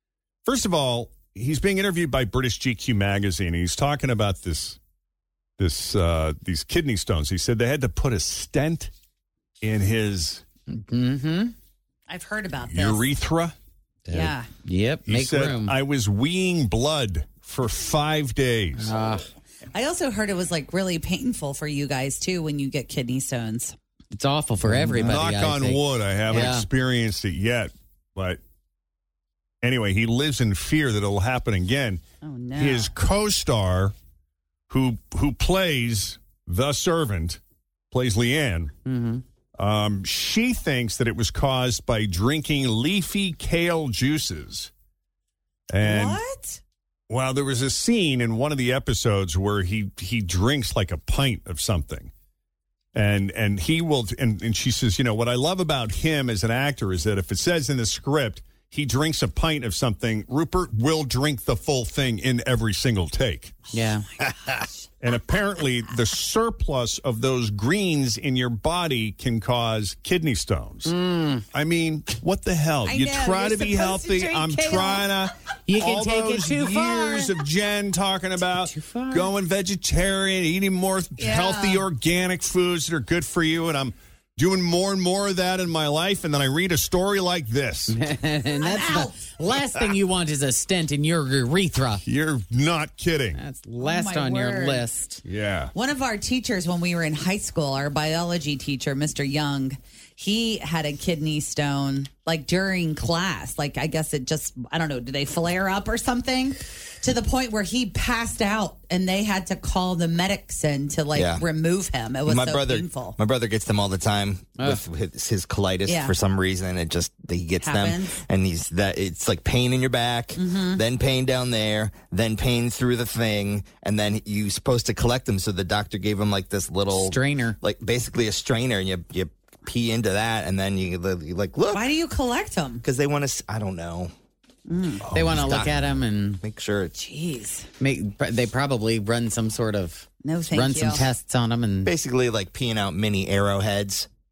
First of all, he's being interviewed by British GQ magazine, and he's talking about this this uh, these kidney stones. He said they had to put a stent in his Mm-hmm. I've heard about this. urethra. Yeah. Yep. He Make said, room. I was weeing blood for five days. Ah, I also heard it was like really painful for you guys too when you get kidney stones. it's awful for everybody. Knock I on think. wood, I haven't Yeah. experienced it yet. But anyway, he lives in fear that it'll happen again. Oh no. His co-star, who who plays the servant, plays Leanne. Mhm. Um, she thinks that it was caused by drinking leafy kale juices. And what? well, there was a scene in one of the episodes where he he drinks like a pint of something. And and he will and, and she says, you know, what I love about him as an actor is that if it says in the script he drinks a pint of something, Rupert will drink the full thing in every single take. Yeah. And apparently, the surplus of those greens in your body can cause kidney stones. I mean, what the hell? Mm. I you know, try to be supposed to healthy. I'm kale. trying to. You can all take it those too far. years of Jen talking about going vegetarian, eating more Yeah. healthy, organic foods that are good for you, and I'm doing more and more of that in my life. And then I read a story like this. and that's the last thing you want is a stent in your urethra. You're not kidding. That's last oh, my on your word. list. Yeah. One of our teachers when we were in high school, our biology teacher, Mr. Young, he had a kidney stone like during class. Like I guess it just I don't know, did they flare up or something? To the point where he passed out and they had to call the medics in to like Yeah. remove him. It was my so brother, painful. my brother gets them all the time Ugh. with his, his colitis Yeah. for some reason. It just he gets Happens. them, and he's that it's like pain in your back, Mhm. then pain down there, then pain through the thing, and then you're supposed to collect them. So the doctor gave him like this little Strainer. like basically a strainer, and you you pee into that, and then you, you like look Why do you collect them? because they want to. I don't know. they want to look at him and make sure. Jeez. make. They probably run some sort of No, thank run you. some tests on them and Basically, like peeing out mini arrowheads.